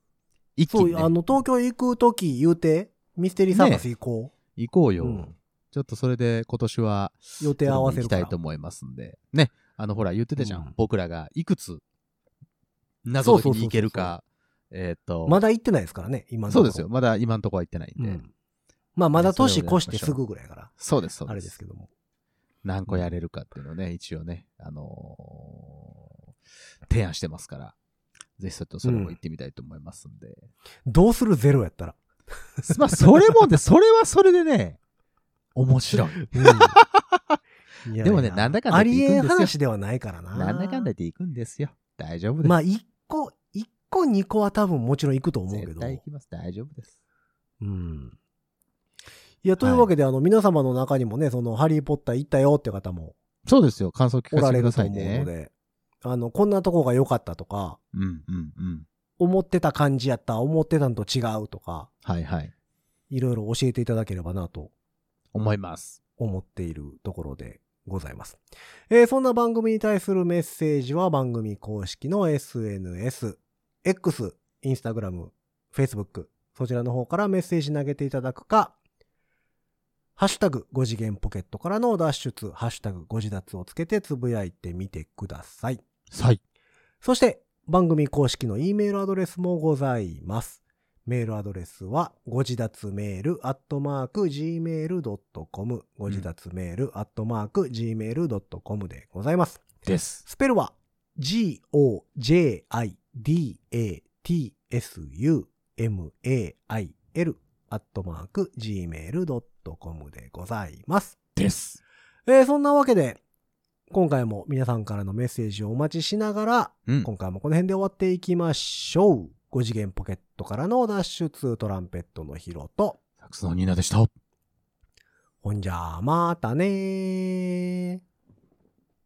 一気そう、に、ね、あの、東京行くとき言うて、ミステリーサーカス行こ行こうう。よ、うんちょっとそれで今年は、予定合わせ行きるたかいらと。思いますんで。ね、あの、ほら、言ってたじゃん。うん僕らがいくつ、謎解きに行けるか、えっ、と、まだ行ってないですからね、今のとそうころですよ。まだ今のところは行ってないんうで。んまあ、まだ年越してすぐぐらいやから、そうです、そうです。あれですけども。何個やれるかっていうのをね、一応ね、あのー提案してますから、ぜひちょっとそれも行ってみたいと思いますんで。どうするゼロやったら。 まあ、それもね、それはそれでね、面白い。いや でもねなんだかんだあ言っりていくんえですよん話ではないからな。なんだかんだ言って行くんですよ。大丈夫です。まあ、一個、一個、二個は多分もちろん行くと思うけ絶ど。対行きます。大丈夫です。うん。いや、というわけで、あの、皆様の中にもね、その、ハリーポッター行ったよって方もそうですよ。感想聞おからせれてくるとださい思うのね。で、あの、こんなとこが良かったとか、うんうんうん。思ってた感じやった、思ってたんと違うとか、はいはい。いろいろ教えていただければなと思います。思っているところでございます。えーそんな番組に対するメッセージは番組公式の SNS、X、Instagram、Facebook、そちらの方からメッセージ投げていただくか、ハッシュタグ5次元ポケットからの脱出、ハッシュタグ5次脱をつけてつぶやいてみてください。はい。そして番組公式の E メールアドレスもございます。メールアドレスは、ご自立メールアットマーク gmail.com、ご自立メールアットマーク gmail.com でございます。です。スペルは、g-o-j-i-d-a-t-s-u-m-a-i-l アットマーク gmail.com でございます。です。えーそんなわけで、今回も皆さんからのメッセージをお待ちしながら、うん。今回もこの辺で終わっていきましょう。5次元ポケットからの脱出トランペットのヒロと、サックスのニーナでした。ほんじゃあまたねー。